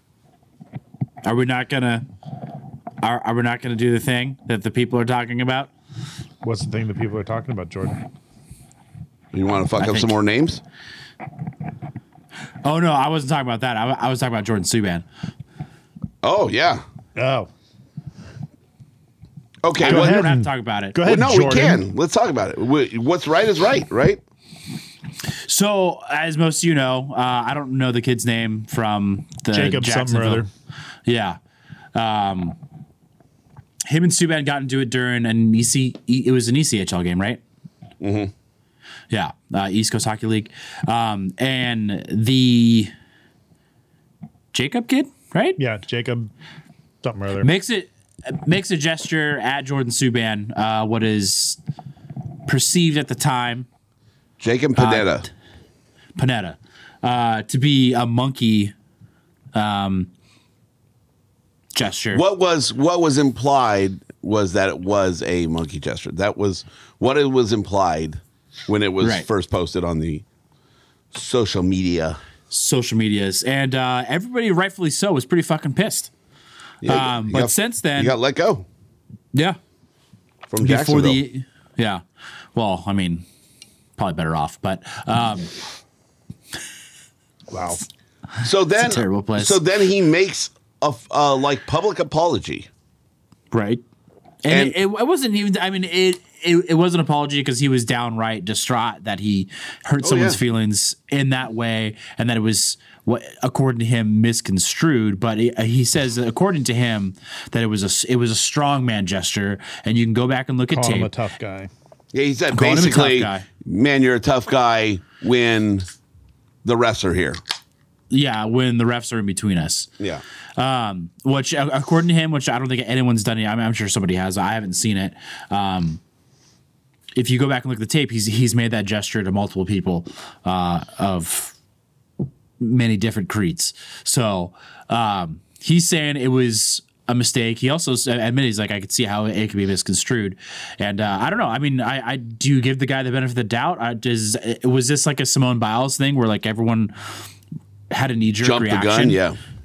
Are we not gonna? Are, are we not gonna do the thing that the people are talking about? What's the thing that people are talking about, Jordan? You want to fuck I up some think- more names? Oh no, I wasn't talking about that. I, I was talking about Jordan Subban. Oh yeah. Oh, Okay. Go what- We ahead. don't have to talk about it. go well, ahead. no, we Jordan. can. Let's talk about it. Wh- What's right is right, right? So, as most of you know, uh, I don't know the kid's name from the Jacob something or other. Jacksonville- Yeah. Um, him and Subban got into it during an EC. It was an E ECHL game, right? Mm-hmm. Yeah, uh, East Coast Hockey League, um, and the Jacob kid, right? Yeah, Jacob something or other. makes it makes a gesture at Jordan Subban. Uh, what is perceived at the time Jacob Panetta. Panetta uh, to be a monkey um, gesture. what was what was implied was that it was a monkey gesture. That was what it was implied when it was Right. first posted on the social media. Social medias and uh, everybody, rightfully so, was pretty fucking pissed. Yeah, Um, you but got- since then, you got let go yeah, from before Jacksonville. the yeah. Well, I mean, probably better off, but um, wow. so then terrible place. So then he makes a f- uh, like public apology. right. And- And, it, it, it wasn't even. I mean, it it, it was an apology because he was downright distraught that he hurt someone's yeah. feelings in that way, and that it was what, according to him, misconstrued. But he, uh, he says, that according to him, that it was a s- it was a strong man gesture, and you can go back and look at Calling him a tape. tough guy. Yeah, he said Calling him a tough basically, guy. man, you're a tough guy when the refs are here. yeah, when the refs are in between us. Yeah. um, which a- according to him, which I don't think anyone's done it. I mean, I'm sure somebody has. I haven't seen it. Um, if you go back and look at the tape, he's he's made that gesture to multiple people uh, of many different creeds. So um, he's saying it was a mistake. He also s- admitted he's like I could see how it could be misconstrued, and uh, I don't know. I mean, I, I do you give the guy the benefit of the doubt? I, does was this like a Simone Biles thing where like everyone had a knee jerk Jump the reaction? gun. Yeah.